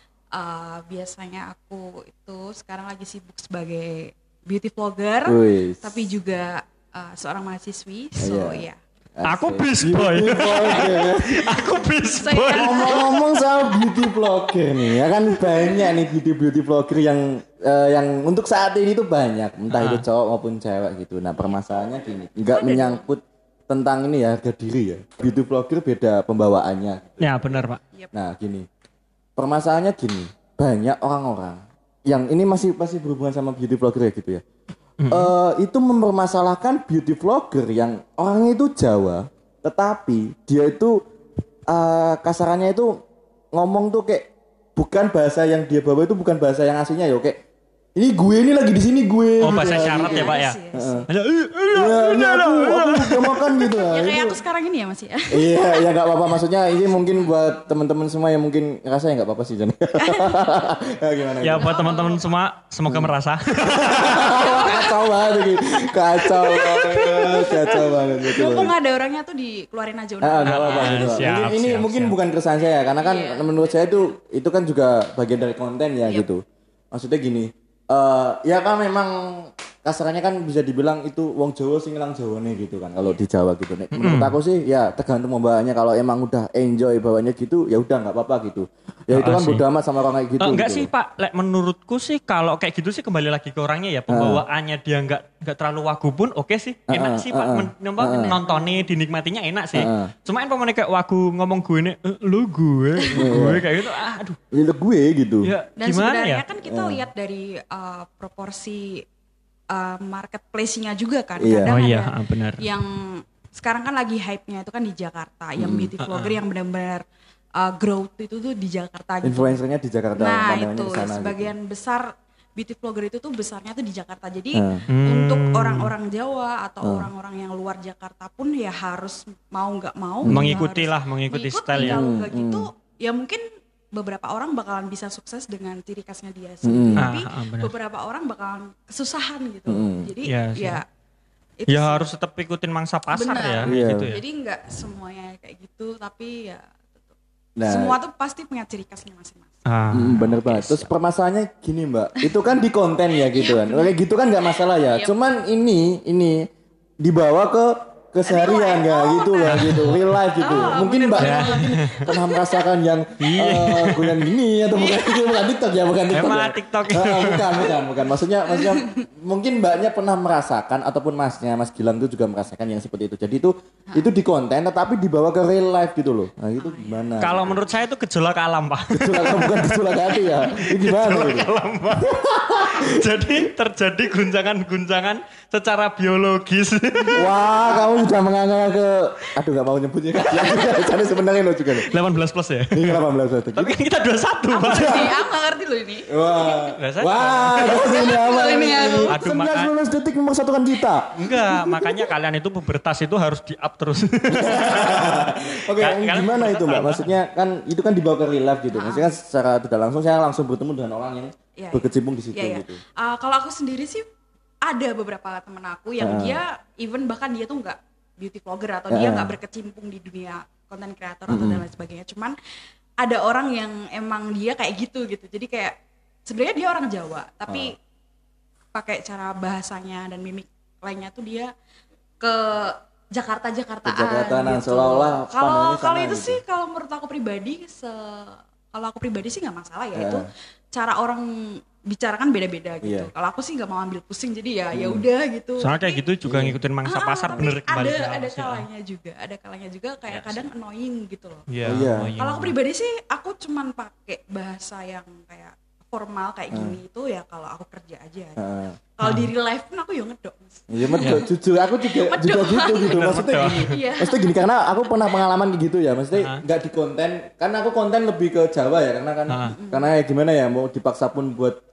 Eh, biasanya aku itu sekarang lagi sibuk sebagai beauty vlogger, Wih. tapi juga eh, seorang mahasiswi. So Iya. ya, Aku bis boy. Oke. Aku bis Saya- kan- boy. ya. Ngomong-ngomong soal beauty vlogger nih, ya kan banyak nih beauty beauty vlogger yang eh, yang untuk saat ini tuh banyak, entah Ah. itu cowok maupun cewek gitu. Nah permasalahannya gini, nggak menyangkut tentang ini ya harga diri ya. Beauty vlogger beda pembawaannya. Ya benar, Pak. Nah gini, permasalahannya gini, banyak orang-orang yang ini masih masih berhubungan sama beauty vlogger ya gitu ya. Eh, itu mempermasalahkan beauty vlogger yang orangnya itu Jawa, tetapi dia itu eh, kasarannya itu ngomong tuh kayak bukan bahasa yang dia bawa itu bukan bahasa yang aslinya ya kayak ini gue ini lagi di sini gue. Oh, gitu bahasa Iya, ya, syarat gitu. ya, Pak ya. Iya sih. Hanya, "Ih, ih, Ya, ini ih, aku, ih, aku ih." juga makan gitu Iya. lah. ya kayak Itu- aku sekarang ini ya Mas ya. Iya, ya nggak apa-apa. Maksudnya ini mungkin buat teman-teman semua yang mungkin ngerasa ya nggak apa-apa sih Jan. ya gimana? Ya buat teman-teman semua semoga Iya. merasa. kacau banget ini. Kacau banget, kacau banget gitu. Mumpung ada orangnya tuh dikeluarin aja udah. Ah, nggak apa-apa gitu. Pak. Siap, mungkin ini siap, mungkin siap. bukan keresahan saya karena kan Iya. menurut saya itu itu kan juga bagian dari konten ya gitu. Maksudnya gini, eh ya kan memang kasarannya kan bisa dibilang itu wong Jawa sing ngelang Jawane gitu kan kalau di Jawa gitu. Nek, Hmm. menurut aku sih ya tergantung pembawaannya kalau emang udah enjoy bawaannya gitu ya udah nggak apa-apa gitu. Ya itu kan bodo amat sama orang kayak gitu. Eh, Ah, enggak gitu. sih Pak, Lek, menurutku sih kalau kayak gitu sih kembali lagi ke orangnya Ah. ya pembawaannya dia enggak enggak terlalu wagu pun oke sih enak sih ah, Pak Men- nyoba nontoni dinikmatinya enak sih. Cuma kan pemain kayak wagu ngomong gue ini eh, lu gue gue kayak gitu ah, aduh Ya, lu gue gitu. ya Iya. Dan gimana sebenarnya ya? kan kita lihat dari uh, proporsi uh, marketplace-nya juga kan. Iya. Oh Kadang iya, ada ah, benar. Yang sekarang kan lagi hype-nya itu kan di Jakarta, yang beauty Uh-uh. vlogger yang benar-benar uh, growth itu tuh di Jakarta. gitu. Influencernya di Jakarta Nah pandangannya itu di sana. gitu. sebagian besar beauty vlogger itu tuh besarnya tuh di Jakarta. Jadi Hmm. untuk orang-orang Jawa atau orang-orang yang luar Jakarta pun ya harus mau nggak mau Hmm. Mengikuti Hmm, harus lah, mengikuti style ya. Kalau nggak gitu ya mungkin beberapa orang bakalan bisa sukses dengan ciri khasnya dia sih. Hmm. Tapi Ah, ah, benar. beberapa orang bakalan kesusahan gitu. Hmm. Jadi Iya sih. ya itu ya sih. harus tetap ikutin mangsa pasar Benar. ya Iya. gitu ya. Jadi nggak semuanya kayak gitu, tapi ya Nah. semua tuh pasti punya ciri khasnya masing-masing. Ah, Mm, bener banget. Terus permasalahannya gini mbak, itu kan di konten ya gitu kan. Oke gitu kan nggak masalah ya. Cuman ini ini dibawa ke keseharian ya gitu loh gitu real life gitu. mungkin mbak mungkin pernah merasakan yang eh bukan gini atau bukan itu bukan TikTok ya bukan TikTok. Iya. Emang ya. TikTok. Eh, bukan bukan bukan. Maksudnya maksudnya mungkin mbaknya pernah merasakan ataupun masnya mas Gilang itu juga merasakan yang seperti itu. Jadi itu itu di konten tetapi dibawa ke real life gitu loh. Nah itu gimana? Kalau menurut saya itu gejolak alam pak. Gejolak bukan gejolak hati ya. Ini gimana gitu? Jadi terjadi guncangan-guncangan secara biologis. Wah, kamu sudah menganggap ke aduh gak mau nyebutnya. Jadi sebenarnya lo juga nih. 18 plus ya. Ini 18 detik. Tapi kan kita 21 pak. Jadi aku Iya, nggak ngerti loh ini. Wah. Lah, saya- Wah, terus ini apa Ini ini? ya. aku. Aduh, 19 detik mempersatukan kita. Enggak, makanya kalian itu pubertas itu harus di up terus. Oh, Oke, Ka- kalian gimana pernah itu Mbak? apa? Maksudnya kan itu kan dibawa ke real life gitu. Maksudnya kan secara tidak langsung saya langsung bertemu dengan orang yang Iya, iya. berkecimpung di situ Iya, iya. gitu. Ah, kalau aku sendiri sih ada beberapa temen aku yang dia even bahkan dia tuh nggak beauty vlogger atau dia Ah. nggak berkecimpung di dunia konten kreator atau dan lain sebagainya. Cuman ada orang yang emang dia kayak gitu gitu. Jadi kayak sebenarnya dia orang Jawa Ah. tapi pakai cara bahasanya dan mimik lainnya tuh dia ke Jakarta Jakartaan. Ke Jakartaan, seolah-olah Kalau pandangannya kalau sana itu gitu. sih kalau menurut aku pribadi se kalau aku pribadi sih nggak masalah ya Ya. itu cara orang bicara kan beda-beda gitu. Iya. Hmm. Kalau aku sih nggak mau ambil pusing jadi ya ya udah gitu. Soalnya kayak Tapi- gitu iya. juga ngikutin mangsa Ah, pasar tapi bener kembali. Ada ke alam ada sih, ah. kalanya juga, ada kalanya juga kayak Iya kadang annoying gitu loh. Iya. Oh, iya. oh, iya. Kalau aku pribadi sih aku cuman pakai bahasa yang kayak formal kayak gini itu ya kalau aku kerja aja. Hmm. Heeh. Kalau Hmm. di real life pun aku ya ngedok. Mas. Nah, Iya, medok. Jujur aku juga juga gitu gitu. Maksudnya medok. gini. Iya. Maksudnya Eh, gini karena aku pernah pengalaman kayak gitu ya. Maksudnya Ha. nggak di konten karena aku konten lebih ke Jawa ya karena kan Ha. karena ya gimana ya mau dipaksa pun buat